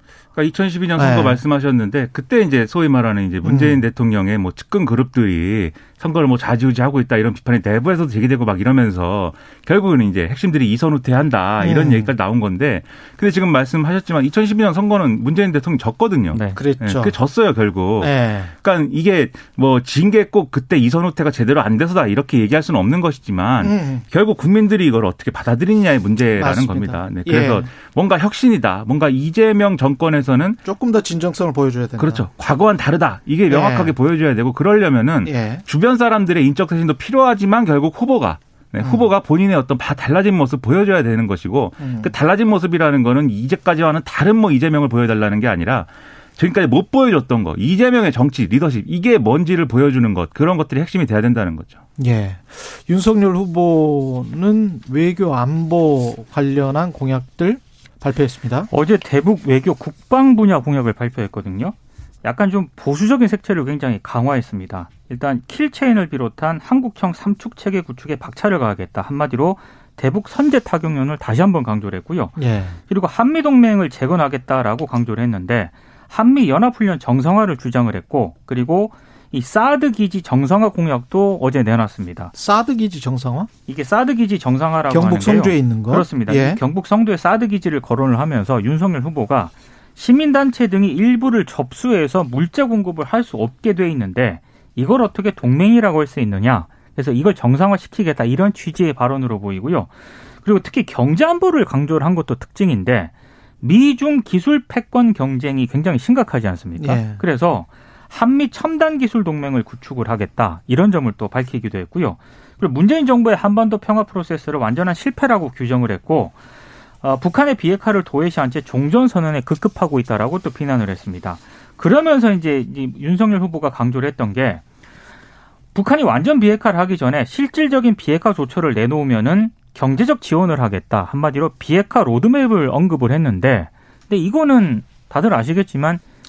그러니까 2012년 선거 네. 말씀하셨는데 그때 이제 소위 말하는 이제 문재인 음. 대통령의 뭐 측근 그룹들이 선거를 뭐 좌지우지하고 있다 이런 비판이 내부에서도 제기되고 막 이러면서 결국은 이제 핵심들이 이선 후퇴한다 이런 음. 얘기까지 나온 건데 근데 지금 말씀하셨지만 2012년 선거는 문재인 대통령 졌거든요. 네. 그랬죠. 네, 그 졌어요 결국. 네. 그러니까 이게 뭐 진 게 꼭 그때 이선 후퇴가 제대로 안 돼서다 이렇게 얘기할 수는 없는 것이지만 음. 결국 국민들이 이걸 어떻게 받아들이느냐의 문제라는 맞습니다. 겁니다. 네. 그래서 예. 뭔가 혁신이다. 뭔가 이재명 정권에서는 조금 더 진정성을 보여줘야 된다. 그렇죠. 과거와는 다르다. 이게 명확하게 예. 보여줘야 되고 그러려면은 예. 주변 주변 사람들의 인적 대신도 필요하지만 결국 후보가 네, 음. 후보가 본인의 어떤 달라진 모습 보여줘야 되는 것이고 음. 그 달라진 모습이라는 거는 이제까지와는 다른 뭐 이재명을 보여달라는 게 아니라 지금까지 못 보여줬던 거 이재명의 정치 리더십 이게 뭔지를 보여주는 것 그런 것들이 핵심이 돼야 된다는 거죠. 예. 윤석열 후보는 외교 안보 관련한 공약들 발표했습니다. 어제 대북 외교 국방 분야 공약을 발표했거든요. 약간 좀 보수적인 색채를 굉장히 강화했습니다. 일단 킬체인을 비롯한 한국형 삼축 체계 구축에 박차를 가하겠다. 한마디로 대북 선제 타격론을 다시 한번 강조를 했고요. 예. 그리고 한미 동맹을 재건하겠다라고 강조를 했는데 한미 연합훈련 정상화를 주장을 했고 그리고 이 사드 기지 정상화 공약도 어제 내놨습니다. 사드 기지 정상화? 이게 사드 기지 정상화라고 경북 성주에 있는 거? 그렇습니다. 예. 경북 성주에 사드 기지를 거론을 하면서 윤석열 후보가 시민단체 등이 일부를 접수해서 물자 공급을 할 수 없게 돼 있는데 이걸 어떻게 동맹이라고 할 수 있느냐. 그래서 이걸 정상화시키겠다 이런 취지의 발언으로 보이고요. 그리고 특히 경제 안보를 강조를 한 것도 특징인데 미중 기술 패권 경쟁이 굉장히 심각하지 않습니까? 예. 그래서 한미 첨단 기술 동맹을 구축을 하겠다 이런 점을 또 밝히기도 했고요. 그리고 문재인 정부의 한반도 평화 프로세스를 완전한 실패라고 규정을 했고 어, 북한의 비핵화를 도외시한 채 종전 선언에 급급하고 있다라고 또 비난을 했습니다. 그러면서 이제 윤석열 후보가 강조를 했던 게 북한이 완전 비핵화를 하기 전에 실질적인 비핵화 조처를 내놓으면은 경제적 지원을 하겠다. 한마디로 비핵화 로드맵을 언급을 했는데 근데 이거는 다들 아시겠지만